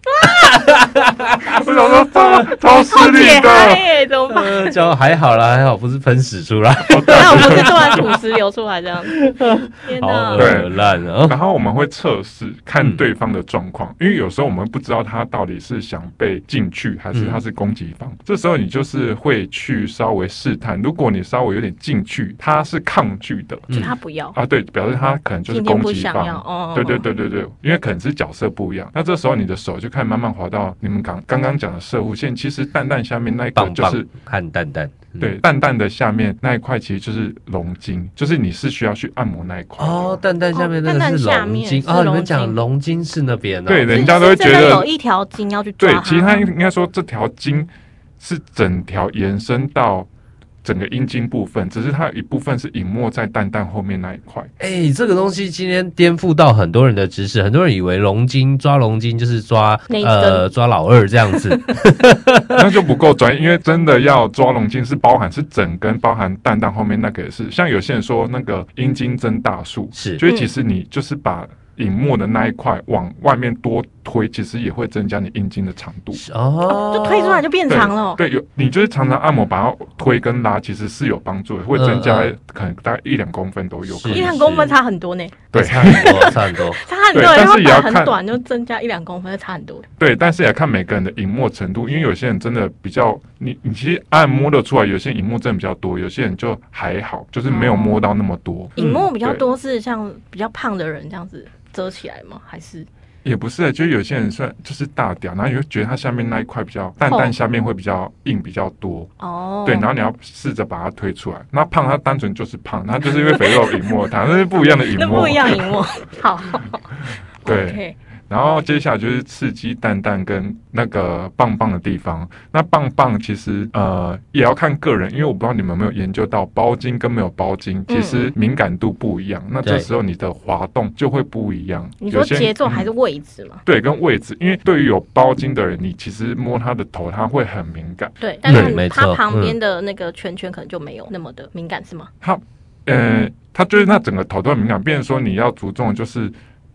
我想说超超势利解的，嗨耶，怎么办？呃，就还好啦，还好不是喷屎出来， 然后不是突然土石流出来这样子？天好哪！恶烂啊！然后我们会测试看对方的状况，嗯因为有时候我们不知道他到底是想被进去还嗯是他是攻击方。这时候你就是会去稍微试探，如果你稍微有点进去，他是抗拒的就他不要，啊，对，表示他可能就是嗯今天攻不击想要。方。哦，对对对对对，因为可能是角色不一样，那这时候你的手就开始慢慢滑到你们刚刚刚讲的射物线，其实蛋蛋下面那一个棒就棒是和蛋蛋，嗯对蛋蛋的下面那一块其实就是龙筋，就是你是需要去按摩那一块。哦，蛋蛋下面那哦蛋个蛋是下龙面筋是哦，你龙筋们讲龙筋是那边哦，对，是，人家都会是觉真的有得一啊条筋要去抓对它，其实他应该说这条筋是整条延伸到整个阴茎部分，只是它有一部分是隐没在蛋蛋后面那一块。哎、这个东西今天颠覆到很多人的知识，很多人以为龙筋抓龙筋就是抓那一呃根抓老二这样子， 那就不够专业，因为真的要抓龙筋是包含是整根，包含蛋蛋后面那个也是。像有些人说那个阴茎增大术，是就是其实你就是把隐没的那一块往外面多推，其实也会增加你阴茎的长度。哦，就推出来就变对长了。哦对，有你就是常常按摩把它推跟拉，其实是有帮助的，会增加嗯嗯可能大概一两公分都有可是能一。两公分差很多呢，对差很多差很多，差很对多，因为但是它也要本看嗯很短，就增加一两公分，就差很多。对，但是也看每个人的隐没程度，因为有些人真的比较，你你其实按摸得出来，有些人隐没真的比较多，有些人就还好，就是没有摸到那么多。嗯荧幕比较对多是像比较胖的人这样子遮起来吗？还是也不是，啊就是有些人算就是大屌，然后你会觉得它下面那一块比较蛋蛋下面会比较硬比较多，哦？对，然后 你要试着把它推出来。那胖它单纯就是胖，它 就是因为肥肉隐没它，那是不一样的隐那没不一，样荧幕。好对。 ，OK，然后接下来就是刺激蛋蛋跟那个棒棒的地方。那棒棒其实呃也要看个人，因为我不知道你们有没有研究到包茎跟没有包茎，其实嗯敏感度不一样。那这对时候你的滑动就会不一样。你说有些人节奏还嗯是位置嘛？对，跟位置，因为对于有包茎的人，你其实摸他的头，他会很敏感。对，但是没你错它嗯旁边的那个圈圈可能就没有那么的敏感，是吗？他，嗯呃，他就是那整个头都很敏感，变成说你要着重的就是